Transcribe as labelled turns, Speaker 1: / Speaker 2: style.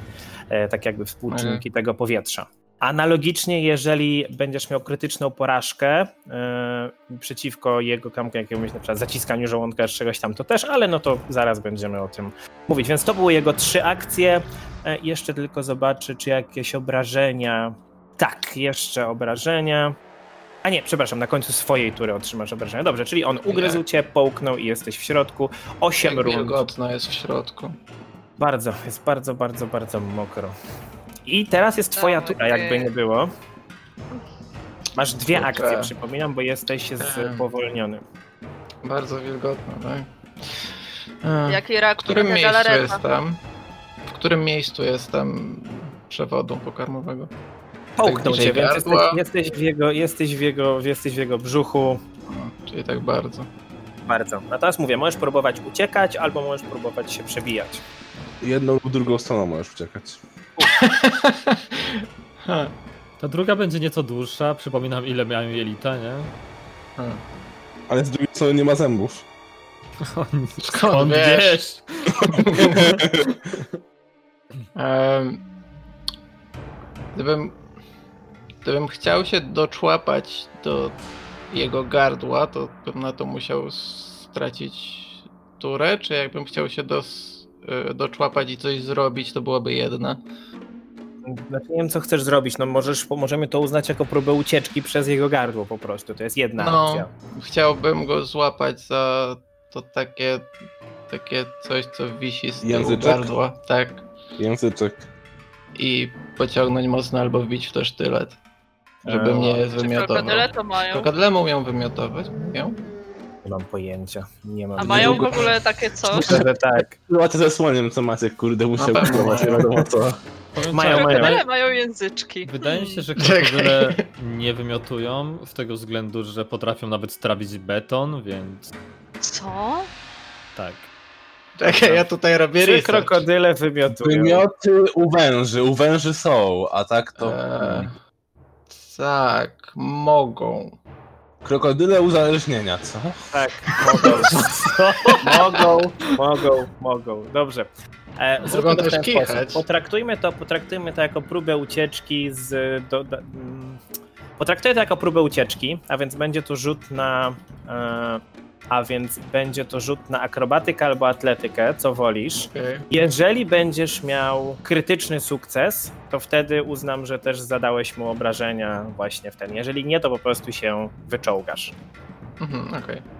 Speaker 1: E, tak jakby współczynniki tego powietrza. Analogicznie, jeżeli będziesz miał krytyczną porażkę e, przeciwko jego kamku, jakiemuś na przykład zaciskaniu żołądka czy czegoś tam, to też, ale no to zaraz będziemy o tym mówić. Więc to były jego trzy akcje. E, Jeszcze tylko zobaczę, czy jakieś obrażenia. Tak, jeszcze obrażenia. A nie, przepraszam, na końcu swojej tury otrzymasz obrażenia. Dobrze, czyli on ugryzł cię, połknął i jesteś w środku. Osiem
Speaker 2: Jak
Speaker 1: rund.
Speaker 2: wilgotno jest w środku.
Speaker 1: Bardzo, jest bardzo, bardzo, bardzo mokro. I teraz jest twoja
Speaker 3: Dobra,
Speaker 1: tura, jakby
Speaker 3: ty.
Speaker 1: nie było. Masz dwie
Speaker 2: Kurczę.
Speaker 1: akcje, przypominam, bo jesteś
Speaker 2: Tak.
Speaker 1: spowolniony.
Speaker 2: Bardzo wilgotno, tak? Ech,
Speaker 3: Jaki
Speaker 2: W
Speaker 3: rak
Speaker 2: którym
Speaker 3: taka
Speaker 2: miejscu
Speaker 3: galareta.
Speaker 2: jestem? W którym miejscu jestem przewodu pokarmowego?
Speaker 1: Połknął
Speaker 2: bliżej
Speaker 1: cię, więc jesteś,
Speaker 2: gardła.
Speaker 1: jesteś, w jego, jesteś, w jego, jesteś w jego brzuchu.
Speaker 2: O, czyli tak bardzo.
Speaker 1: Bardzo. A teraz mówię, możesz próbować uciekać, albo możesz próbować się przebijać.
Speaker 4: Jedną lub drugą stroną możesz uciekać.
Speaker 2: Ha,
Speaker 5: Ta druga będzie nieco dłuższa, przypominam ile miałem jelita, nie?
Speaker 2: ha.
Speaker 4: Ale z drugiej strony nie ma zębów.
Speaker 2: Skąd wiesz? Em, Gdybym, gdybym chciał się doczłapać do jego gardła, to bym na to musiał stracić turę, czy jakbym chciał się dos, y, doczłapać i coś zrobić, to byłaby jedna.
Speaker 1: Znaczy, nie wiem, co chcesz zrobić. No możesz, możemy to uznać jako próbę ucieczki przez jego gardło po prostu. To jest jedna
Speaker 2: No.
Speaker 1: akcja.
Speaker 2: Chciałbym go złapać za to takie, takie coś, co wisi z tyłu
Speaker 4: Języczek?
Speaker 2: gardła. Tak.
Speaker 4: Języczek.
Speaker 2: I pociągnąć mocno albo wbić w to sztylet, żeby
Speaker 1: Eee,
Speaker 2: mnie
Speaker 3: Czy
Speaker 2: wymiotował.
Speaker 3: krokodyle to mają?
Speaker 2: Krokodyle umią wymiotować? Umią?
Speaker 1: Nie mam pojęcia. Nie mam
Speaker 3: A mają w
Speaker 1: Myślę,
Speaker 3: ogóle takie coś?
Speaker 1: że tak.
Speaker 4: Była to zasłoniem, co macie, kurde, musiał
Speaker 2: pewno.
Speaker 4: kupować, nie wiadomo co.
Speaker 1: Mają, mają.
Speaker 3: Krokodyle mają języczki.
Speaker 5: Wydaje się, że
Speaker 2: Czekaj.
Speaker 5: krokodyle nie wymiotują z tego względu, że potrafią nawet strawić beton, więc
Speaker 3: Hmm. Co?
Speaker 5: tak.
Speaker 2: Czekaj, ja tutaj robię
Speaker 1: Trzy
Speaker 2: research.
Speaker 1: krokodyle wymiotują.
Speaker 4: Wymioty u węży, u węży są, a tak to...
Speaker 2: Eee, tak, mogą.
Speaker 4: Krokodyle uzależnienia, co?
Speaker 1: Tak, mogą. mogą, mogą, mogą. Dobrze. E, zróbmy to w
Speaker 2: też
Speaker 1: ten
Speaker 2: kichać.
Speaker 1: sposób. Potraktujmy to, potraktujmy to jako próbę ucieczki z... Do, do, mm, potraktuję to jako próbę ucieczki, a więc będzie to rzut na... E, a więc będzie to rzut na akrobatykę albo atletykę, co wolisz.
Speaker 2: Okej.
Speaker 1: Jeżeli będziesz miał krytyczny sukces, to wtedy uznam, że też zadałeś mu obrażenia właśnie w ten. Jeżeli nie, to po prostu się wyczołgasz.
Speaker 2: Mhm, okej.